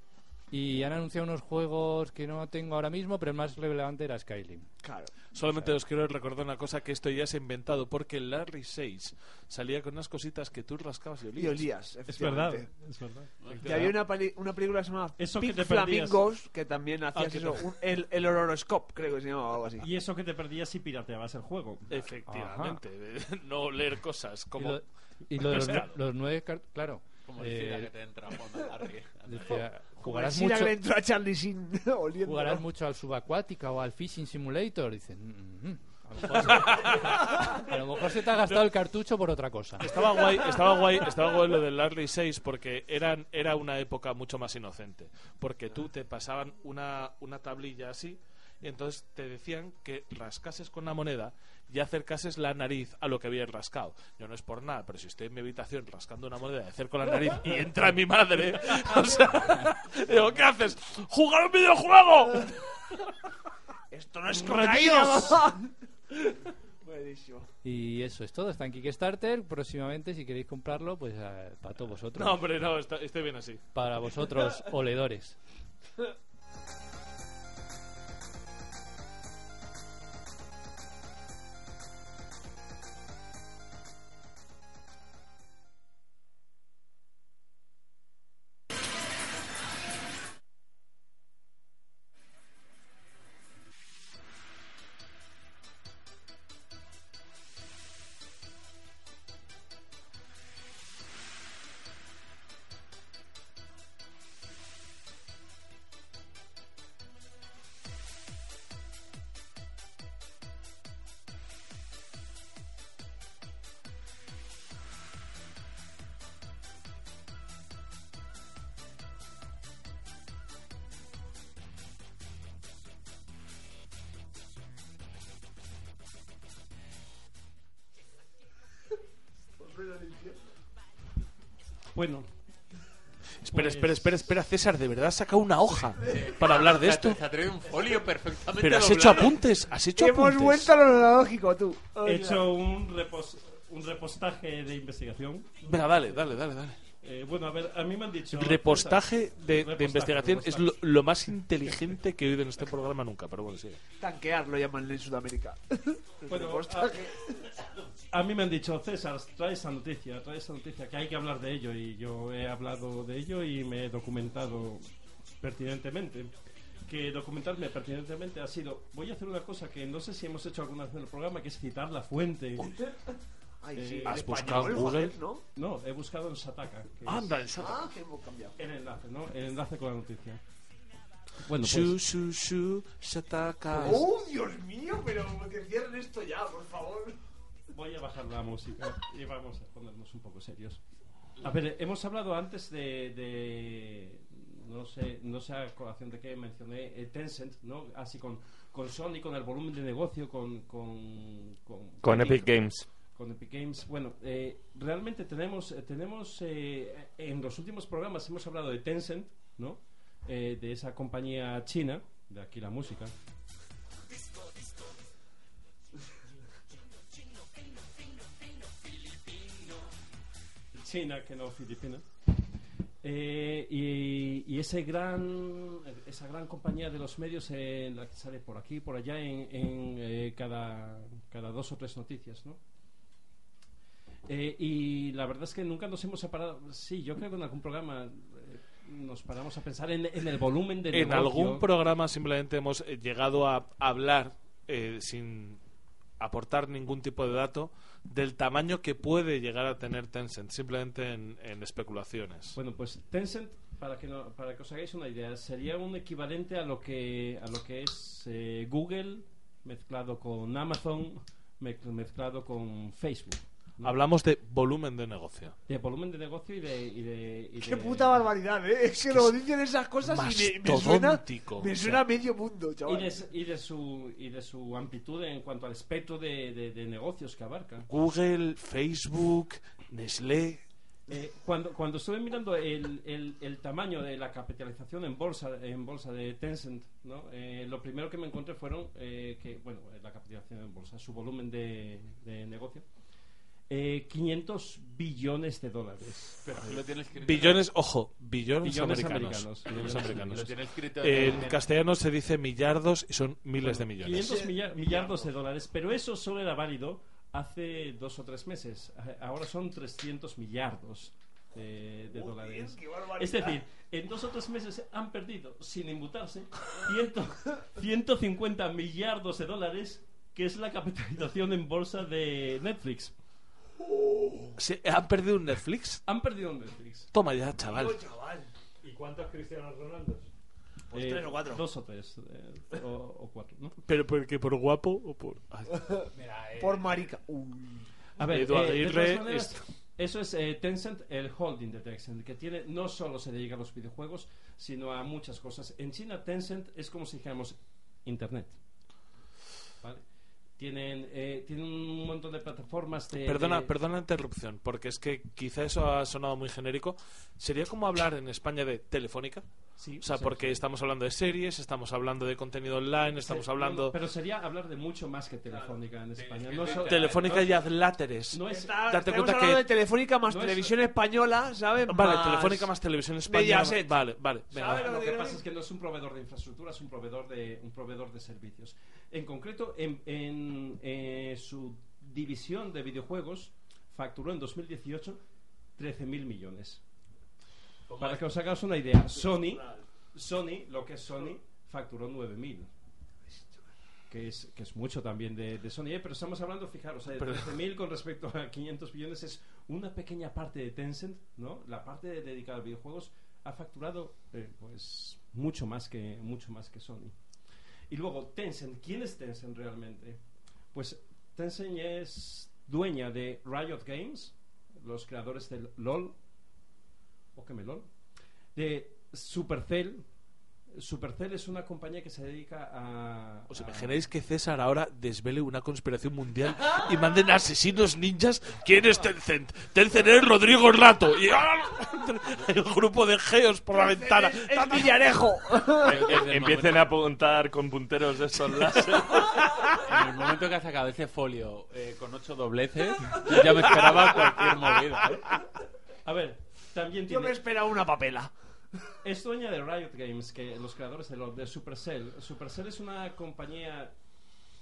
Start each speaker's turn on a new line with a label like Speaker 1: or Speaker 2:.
Speaker 1: Y han anunciado unos juegos que no tengo ahora mismo, pero el más relevante era Skyrim.
Speaker 2: Claro.
Speaker 3: Solamente os quiero recordar una cosa que esto ya se ha inventado porque el Larry 6 salía con unas cositas que tú rascabas y olías.
Speaker 2: Y olías,
Speaker 4: Es verdad,
Speaker 2: efectivamente.
Speaker 4: es verdad.
Speaker 2: Y había una, una película que se llamaba
Speaker 4: Eso que
Speaker 2: Pink
Speaker 4: te perdías.
Speaker 2: Flamingos que también hacías
Speaker 3: Ah, que
Speaker 2: eso, un- el, el horoscope, creo que se llamaba algo así.
Speaker 4: Y eso que te perdías si pirateabas el juego.
Speaker 3: Efectivamente, no leer cosas
Speaker 1: Y
Speaker 3: como...
Speaker 1: lo, y lo de los, los nueve, claro.
Speaker 5: Como
Speaker 1: eh,
Speaker 5: que te entra Larry.
Speaker 1: decía, jugarás
Speaker 2: que le
Speaker 1: mucho,
Speaker 2: entró a Charlie Sin oliendo.
Speaker 1: jugarás mucho al subacuática o al fishing simulator. Dicen, "Mm, mm, a, lo mejor, a lo mejor se te ha gastado el cartucho por otra cosa.
Speaker 3: Estaba guay, estaba guay, estaba guay lo del Larry 6 porque eran, era una época mucho más inocente. Porque tú te pasaban una, una tablilla así y entonces te decían que rascases con la moneda y acercases la nariz a lo que habías rascado. Yo no es por nada, pero si estoy en mi habitación rascando una moneda y acerco la nariz y entra mi madre, o sea, digo, ¿qué haces? ¡Jugar un videojuego!
Speaker 2: Esto no es. Buenísimo.
Speaker 1: Y eso es todo, está en Kickstarter. Próximamente, si queréis comprarlo, pues eh, para todos vosotros.
Speaker 3: No, hombre, no, está- estoy bien así.
Speaker 1: Para vosotros, oledores.
Speaker 3: Espera, espera, espera, César, ¿de verdad has sacado una hoja para hablar de esto?
Speaker 5: Se ha traído un folio perfectamente
Speaker 3: Pero has
Speaker 5: doblado.
Speaker 3: hecho apuntes, has hecho
Speaker 2: Hemos
Speaker 3: apuntes.
Speaker 2: vuelto a lo analógico, tú.
Speaker 4: He hecho un, repos- un repostaje de investigación.
Speaker 3: Venga, dale, dale, dale, dale.
Speaker 4: Eh, bueno, a ver, a mí me han dicho...
Speaker 3: Repostaje de, de
Speaker 4: Repostaje,
Speaker 3: investigación es lo, más inteligente que he oído en este programa nunca, pero bueno, sigue.
Speaker 2: Tanquear lo llaman en Sudamérica.
Speaker 4: Bueno,
Speaker 2: Repostaje.
Speaker 4: A mí me han dicho, César, trae esa noticia, trae esa noticia, que hay que hablar de ello. Y yo he hablado de ello y me he documentado pertinentemente. Que documentarme pertinentemente ha sido, voy a hacer una cosa que no sé si hemos hecho alguna vez en el programa, que es citar la fuente.
Speaker 2: Ay,
Speaker 4: Eh,
Speaker 2: sí.
Speaker 3: ¿has
Speaker 2: en
Speaker 3: buscado en Google?
Speaker 2: ¿no?
Speaker 4: No, he buscado en Sataka.
Speaker 3: Anda, esa-
Speaker 2: Ah, que hemos cambiado.
Speaker 4: el enlace, ¿no? El enlace con la noticia. Bueno, pues,
Speaker 3: Shu, shu, shu, shataka.
Speaker 2: ¡Oh, Dios mío! Pero que cierren esto ya, por favor.
Speaker 4: Voy a bajar la música y vamos a ponernos un poco serios. A ver, hemos hablado antes de, de- no sé, no sé a colación de qué mencioné eh, Tencent, ¿no? Así con, con Sony, con el volumen de negocio, con con, con,
Speaker 6: Con Epic Games.
Speaker 4: con Epic Games. Bueno, eh, realmente tenemos, eh, tenemos eh, en los últimos programas hemos hablado de Tencent, ¿no? Eh, de esa compañía china, de aquí la música. China, que no Filipina. Eh, y, y ese gran, esa gran compañía de los medios en la que sale por aquí y por allá en, en, eh, cada, cada dos o tres noticias, ¿no? Eh, y la verdad es que nunca nos hemos separado. Sí, yo creo que en algún programa eh, nos paramos a pensar en, en el volumen de
Speaker 3: En
Speaker 4: negocio.
Speaker 3: algún programa simplemente hemos eh, llegado a hablar eh, sin aportar ningún tipo de dato del tamaño que puede llegar a tener Tencent, simplemente en, en especulaciones.
Speaker 4: Bueno, pues Tencent, para que, no- para que os hagáis una idea, sería un equivalente a lo que, a lo que es eh, Google mezclado con Amazon, mez- mezclado con Facebook. ¿No?
Speaker 3: Hablamos de volumen de negocio.
Speaker 4: de volumen de negocio y de... Y de, y
Speaker 2: Qué
Speaker 4: de-
Speaker 2: puta barbaridad, ¿eh? Es que luego dicen esas cosas y me, me suena, me
Speaker 3: o sea.
Speaker 2: suena a medio mundo,
Speaker 4: Y
Speaker 2: chaval.
Speaker 4: de, y, de su, y de su amplitud en cuanto al espectro de, de- de negocios que abarca.
Speaker 3: Google, Facebook, Nestlé.
Speaker 4: Eh, cuando, cuando estuve mirando el, el, el tamaño de la capitalización en bolsa en bolsa de Tencent, ¿no? Eh, lo primero que me encontré fueron eh, que, bueno, la capitalización en bolsa, su volumen de, de negocio, eh, 500 billones de dólares.
Speaker 5: Pero lo tiene escrito.
Speaker 3: Billones, ojo, billones,
Speaker 4: Billones
Speaker 3: americanos.
Speaker 4: americanos.
Speaker 3: Billones
Speaker 4: Billones
Speaker 3: americanos.
Speaker 5: Lo tiene escrito
Speaker 3: En
Speaker 5: en-
Speaker 3: castellano se dice millardos y son miles de millones.
Speaker 4: 500 milla- millardos de dólares, pero eso solo era válido hace dos o tres meses. Ahora son 300 millardos de, de dólares. Es decir, en dos o tres meses han perdido, sin inmutarse, ciento- 150 millardos de dólares, que es la capitalización en bolsa de Netflix.
Speaker 3: ¿Se ¿Han perdido un Netflix?
Speaker 4: Han perdido en Netflix.
Speaker 3: Toma ya, chaval.
Speaker 6: ¿Y cuántos Cristianos Ronaldos?
Speaker 2: Pues
Speaker 4: Eh,
Speaker 2: tres o cuatro.
Speaker 4: Dos o tres, eh, o, o cuatro, ¿no?
Speaker 3: ¿Pero porque por guapo o por...? Ay.
Speaker 2: Por marica. Uy.
Speaker 4: A ver,
Speaker 3: Edu
Speaker 4: eh, maneras,
Speaker 3: es-
Speaker 4: eso es eh, Tencent, el holding de Tencent, que tiene no solo se dedica a los videojuegos, sino a muchas cosas. En China, Tencent es como si dijéramos Internet. ¿Vale? Tienen, eh, tienen un montón de plataformas de...
Speaker 3: Perdona,
Speaker 4: de-
Speaker 3: perdona la interrupción, porque es que quizá eso ha sonado muy genérico. ¿Sería como hablar en España de telefónica?
Speaker 4: Sí,
Speaker 3: O sea,
Speaker 4: sí,
Speaker 3: porque
Speaker 4: sí.
Speaker 3: estamos hablando de series, estamos hablando de contenido online, estamos
Speaker 4: Sí,
Speaker 3: hablando...
Speaker 4: no, pero sería hablar de mucho más que Telefónica en España. No, so-
Speaker 3: Telefónica y adláteres.
Speaker 4: no es,
Speaker 2: Está,
Speaker 3: Date cuenta
Speaker 2: hablando
Speaker 3: que-
Speaker 2: de Telefónica más
Speaker 4: no es-
Speaker 2: televisión española, ¿sabes?
Speaker 3: Vale,
Speaker 2: Más-
Speaker 3: Telefónica más televisión española.
Speaker 2: Mediaset.
Speaker 3: Vale, vale. venga,
Speaker 2: ¿Sabes
Speaker 3: va.
Speaker 2: lo
Speaker 4: lo
Speaker 2: que
Speaker 4: pasa es que no es un proveedor de infraestructura, es un proveedor de, un proveedor de servicios. En concreto, en, en, eh, su división de videojuegos facturó en 2018 13.000 millones. Para que os hagáis una idea, Sony, Sony, lo que es Sony, facturó 9.000. Que es, que es mucho también de, de Sony, ¿eh? pero estamos hablando, fijaros, eh, de
Speaker 3: Pero-
Speaker 4: 13.000 con respecto a 500 millones es una pequeña parte de Tencent, ¿no? La parte de- dedicada a videojuegos ha facturado eh, pues mucho más que mucho más que Sony. Y luego Tencent, ¿quién es Tencent realmente? Pues Tencent es dueña de Riot Games, los creadores del LOL o que me LOL, de Supercell, Supercell es una compañía que se dedica a...
Speaker 3: ¿Os
Speaker 4: a-
Speaker 3: imagináis que César ahora desvele una conspiración mundial y manden asesinos ninjas? ¿Quién es Tencent? Tencent es Rodrigo Rato. Y el grupo de geos por la ventana.
Speaker 2: ¡Es Villarejo!
Speaker 5: Desde el
Speaker 6: Empiecen a apuntar con punteros de esos láser.
Speaker 5: En el momento que ha sacado ese folio eh, con ocho dobleces, yo ya me esperaba cualquier movida. ¿eh?
Speaker 4: A ver, también
Speaker 2: Yo me espera una papela.
Speaker 4: Es dueña de Riot Games, que los creadores de, lo- de Supercell. Supercell es una compañía,